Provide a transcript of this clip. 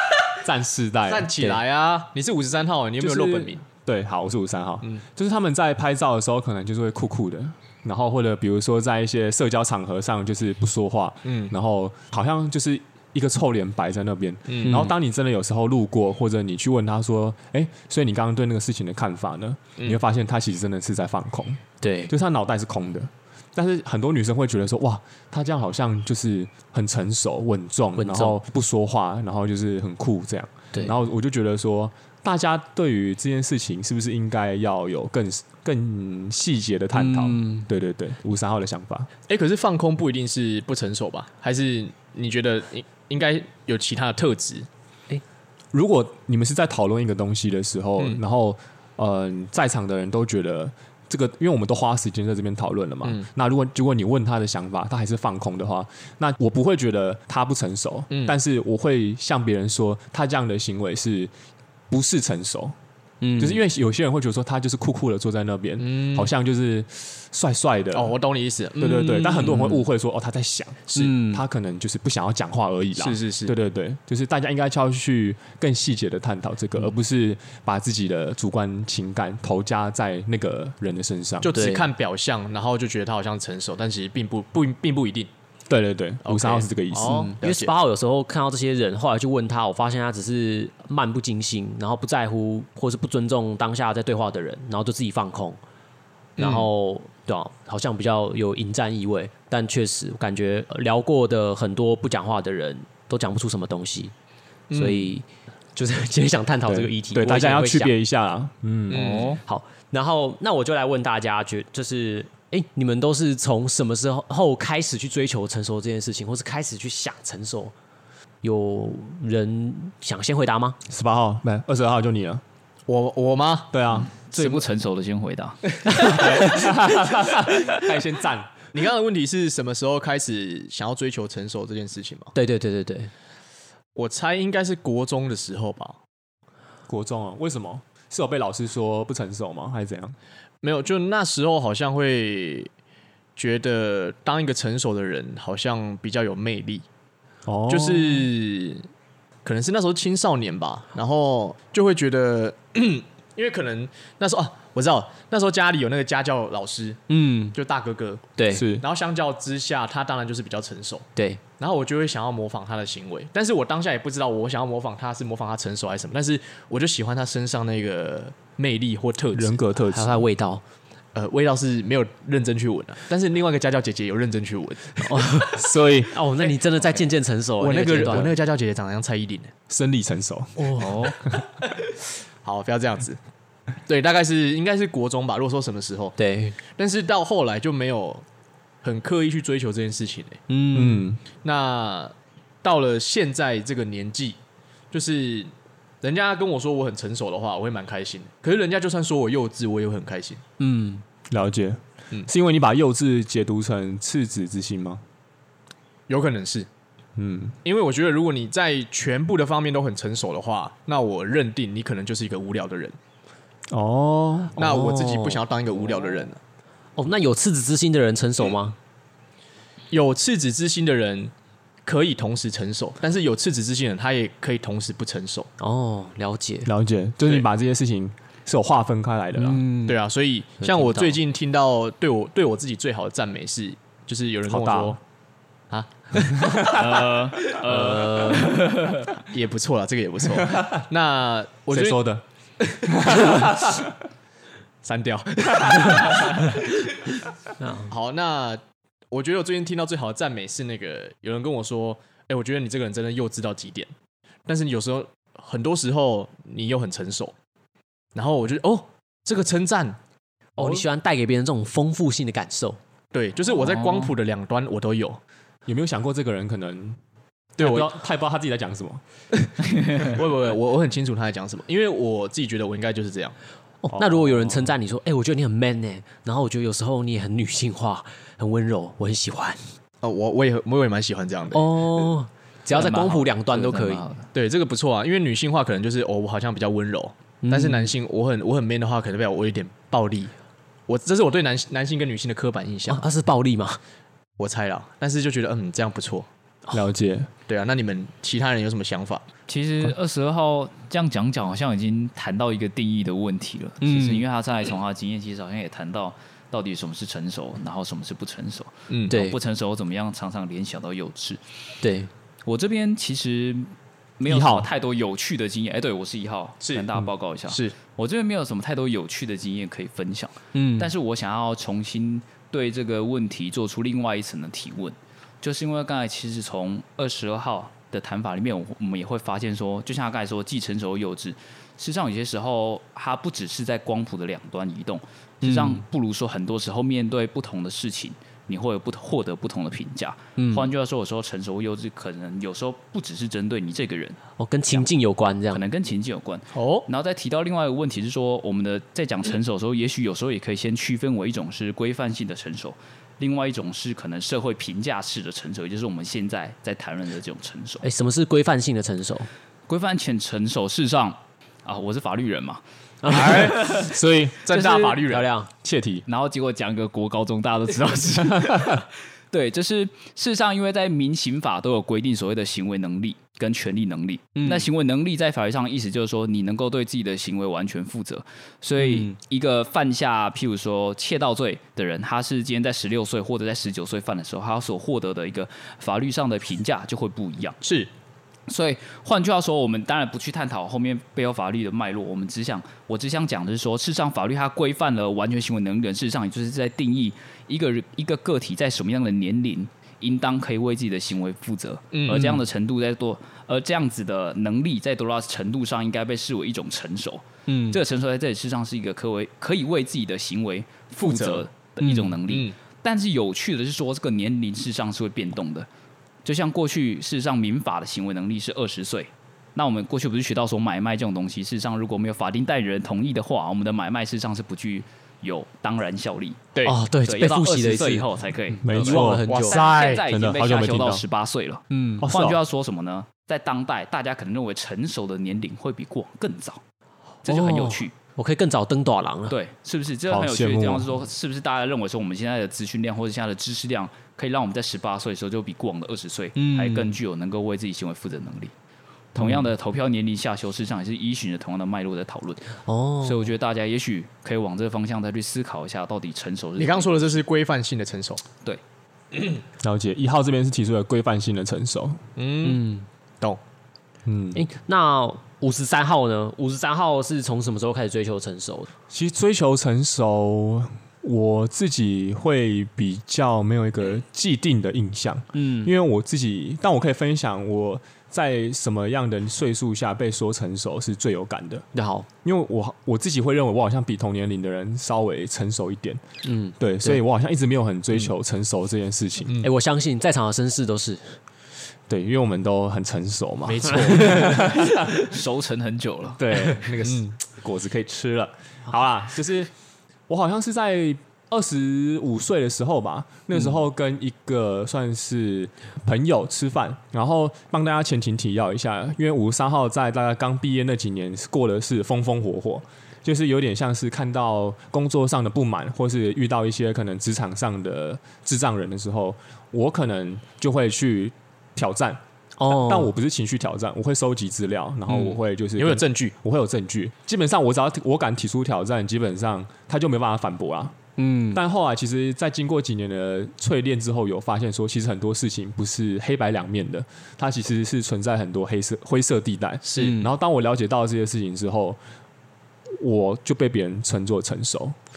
站世代了，站起来啊！你是五十三号，你有没有就是露本名？嗯对，好，我是五三号。就是他们在拍照的时候，可能就是会酷酷的，然后或者比如说在一些社交场合上，就是不说话，嗯然后好像就是一个臭脸摆在那边。嗯然后当你真的有时候路过，或者你去问他说：“哎，所以你刚刚对那个事情的看法呢？”你会发现他其实真的是在放空，对，就是他脑袋是空的。但是很多女生会觉得说：“哇，他这样好像就是很成熟、稳重，稳重然后不说话，然后就是很酷这样。”对然后我就觉得说，大家对于这件事情是不是应该要有更更细节的探讨？嗯对对对，五三号的想法，哎，可是放空不一定是不成熟吧？还是你觉得应应该有其他的特质？如果你们是在讨论一个东西的时候，嗯然后嗯、呃在场的人都觉得。这个，因为我们都花时间在这边讨论了嘛。嗯那如果如果你问他的想法，他还是放空的话，那我不会觉得他不成熟，嗯但是我会向别人说他这样的行为是不是成熟？嗯就是因为有些人会觉得说他就是酷酷的坐在那边，嗯好像就是帅帅的哦，我懂你意思。对对对，嗯但很多人会误会说，哦，他在想，嗯他可能就是不想要讲话而已啦。是是是对对对，就是大家应该要去更细节的探讨这个，而不是把自己的主观情感投加在那个人的身上。就只对看表象，然后就觉得他好像成熟，但其实并不不并不一定。对对对， OK 五三号是这个意思。哦嗯因了为解十八号有时候看到这些人，后来去问他，我发现他只是漫不经心，然后不在乎或是不尊重当下在对话的人，然后就自己放空，嗯然后、对啊，好像比较有迎战意味，但确实我感觉呃聊过的很多不讲话的人都讲不出什么东西，所以就是 今天想探讨对哦这个议题，嗯对我以大前家要会区想别一下啦。嗯，哦，好，然后那我就来问大家，觉就是，哎，你们都是从什么时候后开始去追求成熟这件事情，或是开始去想成熟？有人想先回答吗？十八号不，二十二号就你了。我我吗？对啊，最不成熟的先回答。他先站。你刚刚的问题是什么时候开始想要追求成熟这件事情吗？对对对对对，我猜应该是国中的时候吧。国中啊，为什么？是有被老师说不成熟吗？还是怎样？没有，就那时候好像会觉得当一个成熟的人好像比较有魅力，哦就是哦可能是那时候青少年吧，然后就会觉得， 因为可能那时候啊，我知道那时候家里有那个家教老师，嗯，就大哥哥，对是然后相较之下，他当然就是比较成熟，对，然后我就会想要模仿他的行为，但是我当下也不知道我想要模仿他是模仿他成熟还是什么，但是我就喜欢他身上那个魅力或特质人，格特质还有。它的味道，呃，味道是没有认真去闻的、但是另外一个家教姐姐有认真去闻，所以哦，那你真的 在渐渐成熟欸、 我那个阶我段那个家教姐姐长得像蔡依林欸的，生理成熟，哦，好，不要这样子。 对，大概是应该是国中吧，如果说什么时候，对，但是到后来就没有很刻意去追求这件事情、欸、嗯，嗯，那到了现在这个年纪，就是人家跟我说我很成熟的话，我会蛮开心的。可是人家就算说我幼稚，我也会很开心。嗯，了解，嗯是因为你把幼稚解读成赤子之心吗？有可能是嗯，因为我觉得，如果你在全部的方面都很成熟的话，那我认定你可能就是一个无聊的人。哦，那我自己不想要当一个无聊的人了。啊哦，那有赤子之心的人成熟吗？有赤子之心的人可以同时成熟，但是有赤子之心的人，他也可以同时不成熟。哦，了解。了解，就是你对把这些事情是有划分开来的啦。嗯，对啊，所以有像我听到最近听到对我对我自己最好的赞美是，就是有人跟我好大说啊哦呃， 也不错啦，这个也不错。那我觉谁得说的？删 掉。嗯好，那我觉得我最近听到最好的赞美是那个有人跟我说，哎、我觉得你这个人真的幼稚到极点，但是你有时候很多时候你又很成熟，然后我就哦，这个称赞哦，你喜欢带给别人这种丰富性的感受。对，就是我在光谱的两端我都有。有没有想过这个人可能对哦他也不我知道，他也不知道他自己在讲什么？ 不不不，我我很清楚他在讲什么，因为我自己觉得我应该就是这样。哦，那如果有人称赞你说：“哎、我觉得你很 man 呢、然后我觉得有时候你也很女性化，很温柔，我很喜欢。哦，我我也我也蛮喜欢这样”的。哦，只要在光谱两端都可以。对，这个不错啊，因为女性化可能就是哦，我好像比较温柔，嗯但是男性我很我很 man 的话，可能代表我有点暴力。我这是我对男男性跟女性的刻板印象，啊，那是暴力吗？我猜啦。但是就觉得嗯，这样不错。了解，对啊，那你们其他人有什么想法？其实二十二号这样讲讲，好像已经谈到一个定义的问题了。其实，因为他在从他的经验，其实好像也谈到到底什么是成熟，然后什么是不成熟。嗯，对不成熟怎么样，常常联想到幼稚。对，我这边其实没有一什号么太多有趣的经验。哎，对我是一号，是嗯跟大家报告一下，是我这边没有什么太多有趣的经验可以分享。嗯，但是我想要重新对这个问题做出另外一层的提问，就是因为刚才其实从二十二号的谈法里面，我我们也会发现说，就像他刚才说，既成熟又幼稚，事实上有些时候它不只是在光谱的两端移动，嗯事实上不如说很多时候面对不同的事情。你会有不获得不同的评价，嗯换句话说，有时候成熟幼稚可能有时候不只是针对你这个人，哦，跟情境有关这可样。能跟情境有关。哦，然后再提到另外一个问题是说，我们的在讲成熟的时候，也许有时候也可以先区分为一种是规范性的成熟，另外一种是可能社会评价式的成熟，也就是我们现在在谈论的这种成熟。哎、什么是规范性的成熟？规范性成熟，事实上啊，我是法律人嘛，所以正大法律漂人，亮，切题，然后结果讲一个国高中，大家都知道是。 对，就是事实上，因为在民刑法都有规定所谓的行为能力跟权利能力。那行为能力在法律上意思就是说，你能够对自己的行为完全负责。所以，一个犯下譬如说窃盗罪的人，他是今天在十六岁或者在十九岁犯的时候，他所获得的一个法律上的评价就会不一样。是所以换句话说，我们当然不去探讨后面背后法律的脉络，我们只想，我只想讲的是说，事实上法律它规范了完全行为能力人，事实上也就是在定义一个人一个个体在什么样的年龄。应当可以为自己的行为负责，嗯而这样的程度在多，而这样子的能力在多大程度上应该被视为一种成熟。嗯这个成熟在这里事实上是一个可为可以为自己的行为负责的一种能力。嗯但是有趣的是说，这个年龄事实上是会变动的。就像过去事实上民法的行为能力是二十岁，那我们过去不是学到说买卖这种东西，事实上如果没有法定代理人同意的话，我们的买卖事实上是不具有当然效力。对哦，对，对，被要到复二习了十一次岁以，后才可以。没遗忘错了，很哇久。塞但现在已真的经被好久下没修听到到十八岁了。嗯，哦是换句哦话说什么呢？在当代，大家可能认为成熟的年龄会比过往更早，这就很有哦趣。我可以更早登短 廊了。对，是不是？这个好很有趣的羡地慕方哦是说，是不是大家认为说我们现在的资讯量或者现在的知识量，可以让我们在十八岁的时候就比过往的二十岁嗯还更具有能够为自己行为负责能力？同样的投票年龄下修，事实上也是依循着同样的脉络在讨论，哦，所以我觉得大家也许可以往这个方向再去思考一下，到底成熟是你刚刚说的这是规范性的成熟，了解。一号这边是提出了规范性的成熟，嗯，懂？嗯，哎、那五十三号呢？五十三号是从什么时候开始追求成熟的？其实追求成熟，我自己会比较没有一个既定的印象，嗯，因为我自己，但我可以分享我在什么样的岁数下被说成熟是最有感的。那好，因为我我自己会认为我好像比同年龄的人稍微成熟一点，嗯嗯嗯，对，所以我好像一直没有很追求成熟这件事情，哎、我相信在场的绅士都是对，因为我们都很成熟嘛，没错，熟成很久了。对， 那个是果子可以吃了。好啦，就是我好像是在二十五岁的时候吧，那时候跟一个算是朋友吃饭，然后帮大家前情提要一下，因为五十三号在大概刚毕业那几年是过的是风风火火。就是有点像是看到工作上的不满，或是遇到一些可能职场上的智障人的时候，我可能就会去挑战， 哦， 但我不是情绪挑战，我会收集资料，然后我会就是因为有证据，我会有证据。基本上我只要我敢提出挑战，基本上他就没办法反驳啦。嗯，但后来其实，在经过几年的淬炼之后，有发现说，其实很多事情不是黑白两面的，它其实是存在很多黑色灰色地带。是嗯然后当我了解到这些事情之后，我就被别人称作成熟。